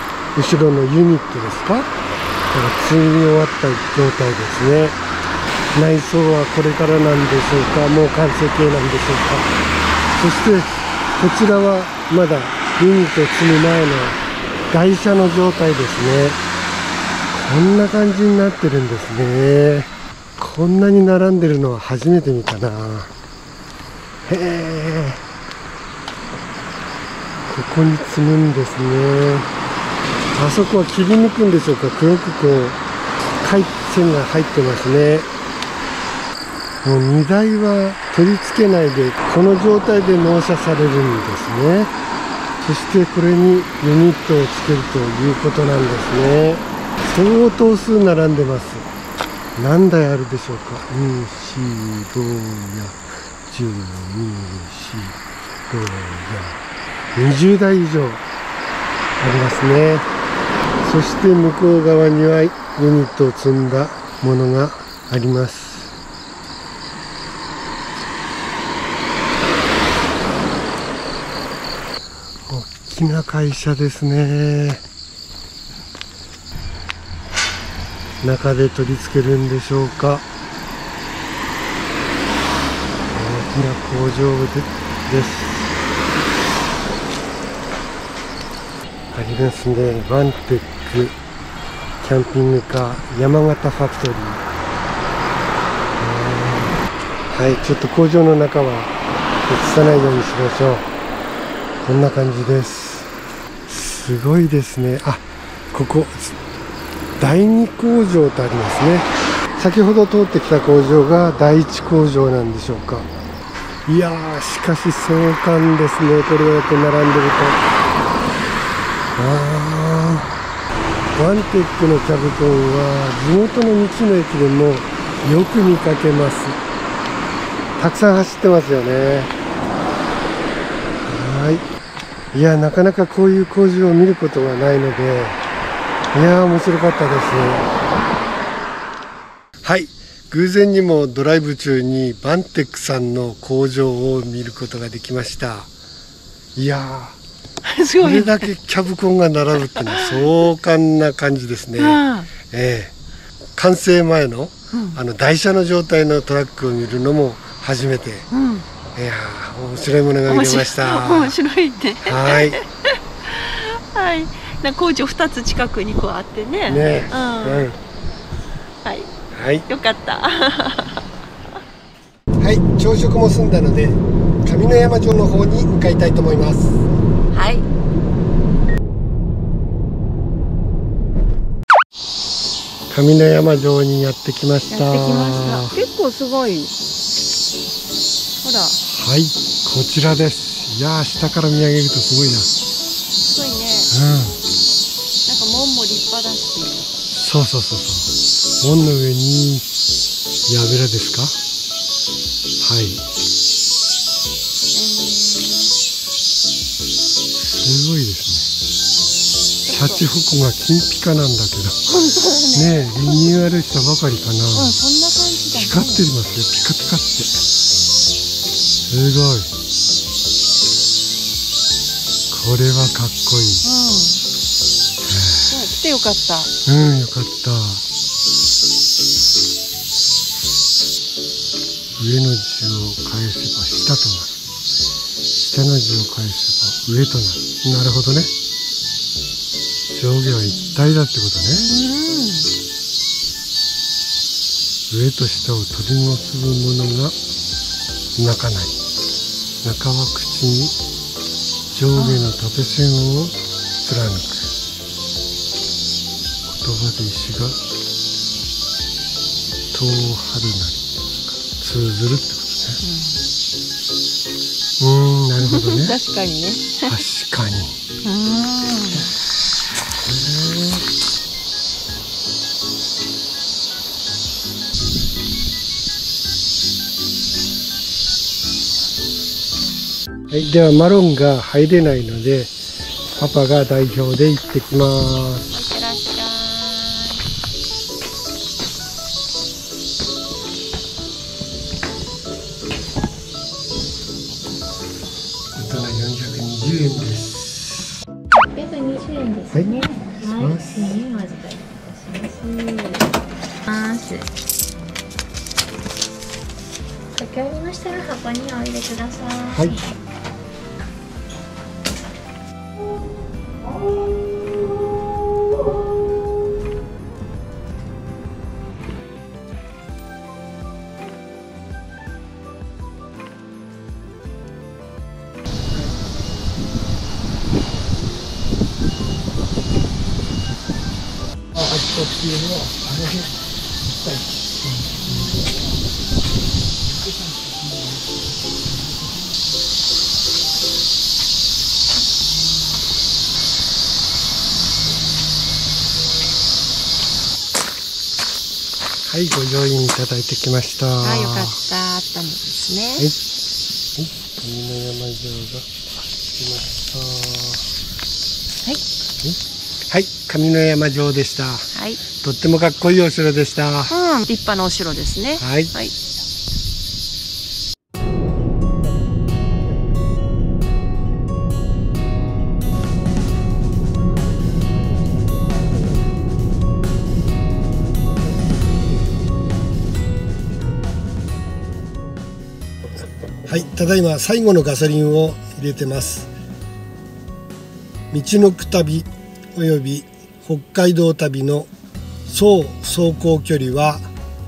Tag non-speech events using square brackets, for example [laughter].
後ろのユニットですか？だから積み終わった状態ですね。内装はこれからなんでしょうか？もう完成形なんでしょうか？そしてこちらはまだユニットを積む前の台車の状態ですね。こんな感じになってるんですね。こんなに並んでるのは初めて見たな。へえここに積むんですね。あそこは切り抜くんでしょうか。黒くこう線が入ってますね。もう荷台は取り付けないでこの状態で納車されるんですね。そしてこれにユニットをつけるということなんですね。相当数並んでます。何台あるでしょうか？2 4 5や1 2 4 5や20台以上ありますね。そして向こう側にはユニットを積んだものがあります。大きな会社ですね。中で取り付けるんでしょうか。大きな工場でです。ありますね。バンテックキャンピングカー山形ファクトリー。はいちょっと工場の中は映さないようにしましょう。こんな感じです。すごいですね。あここ第二工場とありますね。先ほど通ってきた工場が第一工場なんでしょうか。いやーしかし壮観ですね。これだけ並んでると。あー。ワンテックのキャブコンは地元の道の駅でもよく見かけます。たくさん走ってますよね。はい。いやなかなかこういう工場を見ることがないのでいやー面白かったです。はい。偶然にもドライブ中にバンテックさんの工場を見ることができました。いやー [laughs] すごい。これだけキャブコンが並ぶってのは壮観な感じですね、[laughs] あええ。完成前のうん。あの台車の状態のトラックを見るのも初めて。いうんやー面白いものが見れました。面白いね。はい。[laughs] はい。な工場二つ近くにこうあってね。ね。うん。うん。はい。はい。よかった。[laughs] はい。朝食も済んだので上野山城の方に向かいたいと思います。はい。上野山城にやってきました。やってきました。結構すごいほら。はいこちらです。いやー下から見上げるとすごいな。すごいね。うん。そうそうそうそう。門の上にやべらですか？はい。すごいですね。シャチホコが金ピカなんだけど。[laughs] ねえリニューアルしたばかりかな、うん、そんな感じだ、ね、光ってますよ。ピカピカってすごい。これはかっこいい、うん、来てよかった。うんよかった。上の字を返せば下となる。下の字を返せば上となる。なるほどね。上下は一体だってことね、上と下を取り結ぶものが泣かない中は口に上下の縦線を貫く。言葉で石が遠春なり通ずるってことねうん。んなるほどね。確かにね。確かにはい、ではマロンが入れないのでパパが代表で行ってきますいってらっしゃ大人420円です820円ですね。はいはい、千円お預かりいたします。ます。書き終わりましたら箱にお入れください。はいあ、あっていうのはい、ご乗員いただいてきました。はあよかったあったのですねはい、上の山城が来ました。はいはい、上の山城でした。はいとってもかっこいいお城でした。うん立派なお城ですねはい、はいはい、ただいま最後のガソリンを入れてます。道のく旅および北海道旅の総走行距離は